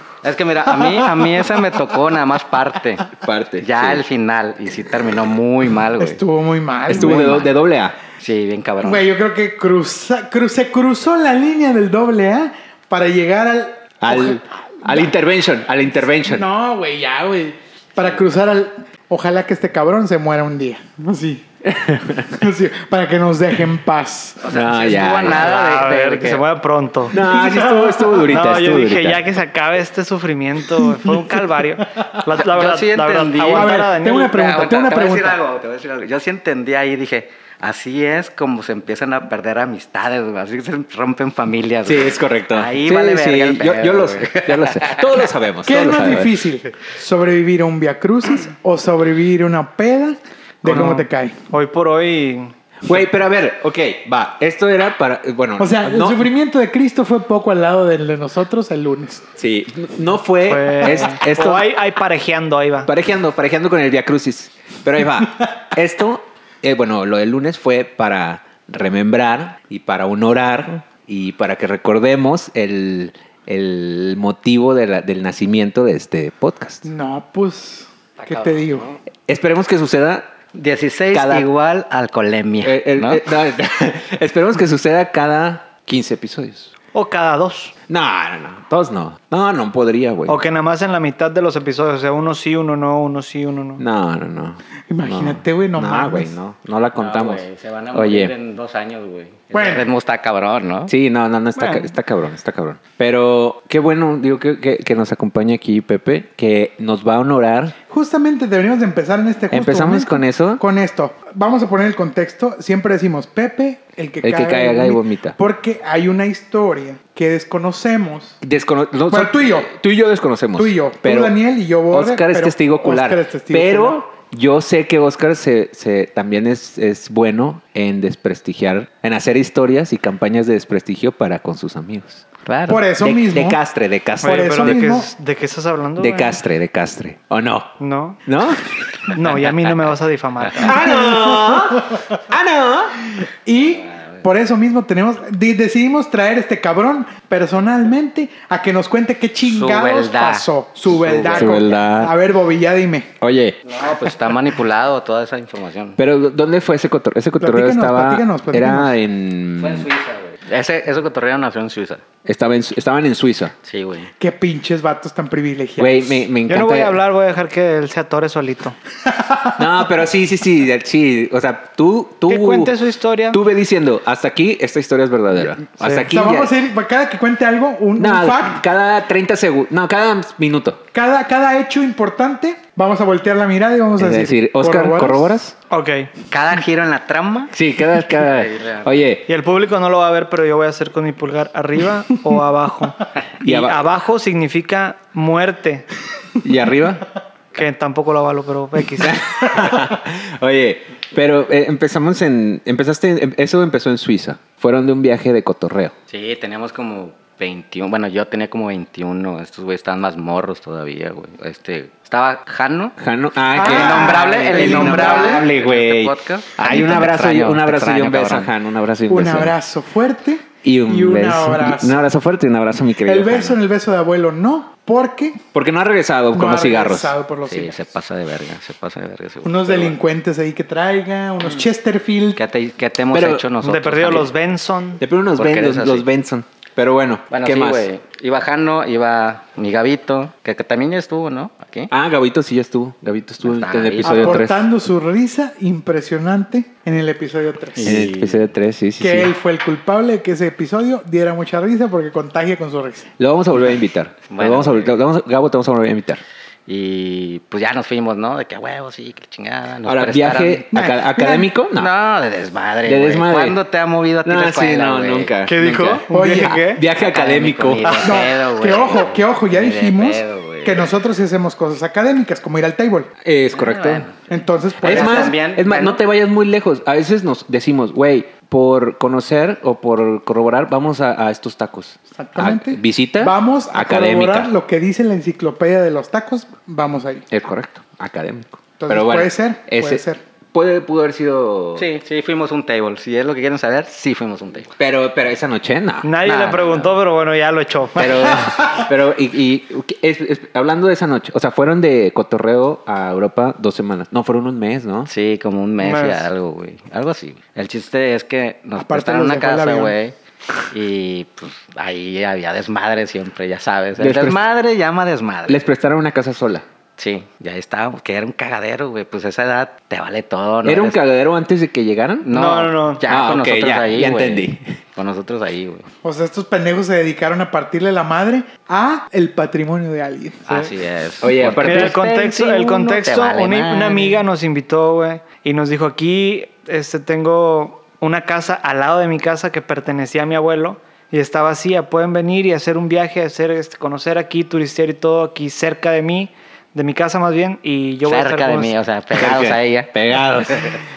Es que mira, a mí, a mí esa me tocó nada más parte. Parte, Ya sí. al final. Y sí terminó muy mal, güey. Estuvo muy mal. Estuvo güey. de, do- de doble A. Sí, bien cabrón. Güey, yo creo que cruza, cru- se cruzó la línea del doble A para llegar al. Al, al intervention, al intervention. No, güey, ya, güey. Para cruzar al. Ojalá que este cabrón se muera un día. Así. Así, para que nos dejen paz. No, estuvo a nada. de- A de- ver, de que, que- se mueva pronto. No, sí estuvo, estuvo durita. No, yo estuvo dije, durita. ya que se acabe este sufrimiento, güey, fue un calvario. La, la Yo verdad, sí la verdad, entendí. aguantar A ver, Daniel. tengo una pregunta, Aguanta, tengo una te voy a decir pregunta. algo, te voy a decir algo. Yo sí entendí ahí, dije, así es como se empiezan a perder amistades, güey, así se rompen familias. Sí, güey. es correcto. Ahí Sí, vale sí, verga el yo, pedo, yo lo güey. sé, yo lo sé. Todos lo sabemos. ¿Qué todos es lo más sabemos. difícil? ¿Sobrevivir a un via crucis o sobrevivir a una peda de Bueno, cómo te cae? Hoy por hoy, Güey, pero a ver, ok, va. Esto era para. Bueno, O sea, el no, sufrimiento de Cristo fue poco al lado del de nosotros el lunes. sí, no fue. fue- Eh, es- esto, o hay, hay parejeando, ahí va. Parejeando, parejeando con el Via Crucis. Pero ahí va. Esto, eh, bueno, lo del lunes fue para remembrar y para honorar y para que recordemos el, el motivo de la- del nacimiento de este podcast. No, pues, ¿qué te digo? Esperemos que suceda. 16 Cada- igual alcoholemia. eh, el- ¿no? eh, no, esperemos que suceda cada 15 episodios. O cada dos. No, no, no. Todos no. No, no podría, güey. O que nada más en la mitad de los episodios, o sea, uno sí, uno no, uno sí, uno no. No, no, no. Imagínate, güey, no No, mames. güey, no. No la contamos. No, Ah, güey, se van a Oye. morir en dos años, güey. Bueno. El ritmo está cabrón, ¿no? Sí, no, no, no, está, Bueno. ca- está cabrón, está cabrón. Pero qué bueno, digo, que, que- que nos acompaña aquí Pepe, que nos va a honorar. Justamente deberíamos de empezar en este justo ¿Empezamos momento con eso? Con esto. Vamos a poner el contexto. Siempre decimos Pepe, el que El que cae caiga y vomita. Porque hay una historia que desconocemos. Descono no, Bueno, tú y yo. Tú y yo desconocemos. Tú y yo. Tú, Daniel, y yo, Borre, Oscar es pero testigo ocular. Oscar es testigo pero ocular. yo sé que Oscar se, se- también es, es bueno en desprestigiar, en hacer historias y campañas de desprestigio para con sus amigos. Claro. Por eso de, mismo. de castre, de Oye, castre. Por eso pero ¿de qué, mismo- es- ¿de qué estás hablando? De güey? castre, de castre. ¿O no? No, ¿No? no, y a mí no me vas a difamar. Y por eso mismo tenemos de- decidimos traer este cabrón personalmente a que nos cuente qué chingados beldad. pasó. Su Su beldad. beldad. A ver, Bobby, ya dime. Oye, No, pues está manipulado toda esa información. Pero ¿dó- ¿dónde fue ese cotorreo? Ese cotorreo Platícanos, estaba platícanos, platícanos. era en, Fue en Suiza, güey. Ese, ese cotorreo nació en Suiza. estaba en Su- estaban en Suiza. Sí, güey. Qué pinches vatos tan privilegiados. Güey, me, me encanta. Yo no voy a hablar, voy a dejar que él se atore solito. No, pero sí, sí, sí, de- sí, o sea, tú tú Que cuente su historia. Tú ve diciendo, hasta aquí esta historia es verdadera. Hasta O aquí. sea, ya- vamos a ir, cada que cuente algo, un, un No, fact, cada 30 segundos, no, cada minuto. cada, cada hecho importante, vamos a voltear la mirada y vamos a Es decir, decir, Oscar, ¿corroboras? Ok. Cada giro en la trama. Sí, cada cada Sí, real. Oye, Y el público no lo va a ver, pero yo voy a hacer con mi pulgar arriba o abajo. Y Y, aba- abajo significa muerte, ¿y arriba? que tampoco lo avalo, pero X. Oye, pero eh, empezamos en empezaste en- eso empezó en Suiza. Fueron de un viaje de cotorreo. Sí, teníamos como 21. Bueno, yo tenía como 21. Estos güeyes estaban más morros todavía, güey. Este, estaba Jano. Jano, Ah, ah, El que- innombrable, el el innombrable. innombrable, güey. en este podcast. Hay un Te abrazo, y, extraño, un te abrazo y extraño, un beso, cabrón. Han, un abrazo y un, un beso. abrazo fuerte Y un, beso. abrazo. Un abrazo fuerte y un abrazo, mi querido. el beso en Han. el beso de abuelo no, porque Porque no ha regresado no con ha los cigarros. regresado por los Sí, cigarros. se pasa de verga, se pasa de verga. ese güey. Unos Pero delincuentes ahí que traiga, Mm. unos bueno, Chesterfield. ¿Qué te, qué te hemos Pero, hecho nosotros? De perdido también? los Benson. De pronto unos Porque ben- los, eres así. los Benson. Pero bueno, Bueno, ¿qué sí, más? güey. Iba Jano, iba mi Gabito, que, que también ya estuvo, ¿no? Aquí. Ah, Gabito sí ya estuvo. Gabito estuvo en Está el ahí. episodio 3. aportando su risa impresionante en el episodio 3. En el episodio 3, sí, sí, que sí. él fue el culpable de que ese episodio diera mucha risa porque contagia con su risa. Lo vamos a volver a invitar. Lo Bueno, vamos a, güey. lo vamos a- Gabo, te vamos a volver a invitar. Y pues ya nos fuimos, ¿no? De que huevos, sí, que chingada. Nos Ahora, prestaran- viaje Nah, aca- nah. académico, no. No. de desmadre. De güey. desmadre. ¿Cuándo te ha movido a ti No, la sí, escuela, no, güey? Ah, nunca. ¿Qué dijo? nunca. ¿Un Oye, viaje qué? Viaje académico. Ni de Ah, No, pedo, que güey. ojo, que ojo, ya Ni de dijimos pedo, güey. que nosotros sí hacemos cosas académicas, como ir al table. Es correcto. bueno. Entonces, por Es Pero eso- más, también, es más bueno. no te vayas muy lejos. A veces nos decimos, güey, por conocer o por corroborar, vamos a, a estos tacos. exactamente. A- visita Vamos a corroborar académica. lo que dice la enciclopedia de los tacos. Vamos ahí. Es correcto, académico. Entonces, puede ser, puede ser. puede- pudo haber sido... Sí, sí, fuimos un table. Si es lo que quieren saber, sí fuimos un table. Pero, pero esa noche, no. Nadie No, le no, preguntó, pero bueno, ya lo echó. no. Pero, pero y, y- es- es- hablando de esa noche, o sea, fueron de cotorreo a Europa dos semanas. No, fueron un mes, ¿no? Sí, como un mes, y Mes. algo, güey. Algo así. güey. El chiste es que nos Aparte prestaron una nos dejó el casa, avión. güey. Y pues ahí había desmadre siempre, ya sabes. El Les prest- desmadre llama desmadre. Les prestaron una casa sola. Sí, ya estábamos, que era un cagadero, güey. Pues a esa edad te vale todo, ¿no? ¿Era un Eres- cagadero antes de que llegaran? No, No, no, no, no. Ya Ah, con ok, nosotros ya, ahí, ya güey. entendí. Con nosotros ahí, güey. O sea, estos pendejos se dedicaron a partirle la madre a el patrimonio de alguien. Ah, Así es. Oye, Porque aparte- Mira, el eres contexto, el 21, contexto te vale una, una madre. amiga nos invitó, güey, y nos dijo, aquí este, tengo una casa al lado de mi casa que pertenecía a mi abuelo y está vacía, pueden venir y hacer un viaje, hacer, este, conocer aquí, turistear y todo, aquí cerca de mí, de mi casa más bien, y yo voy a estar cerca de con mí, los- o sea, pegados a ella. Pegados.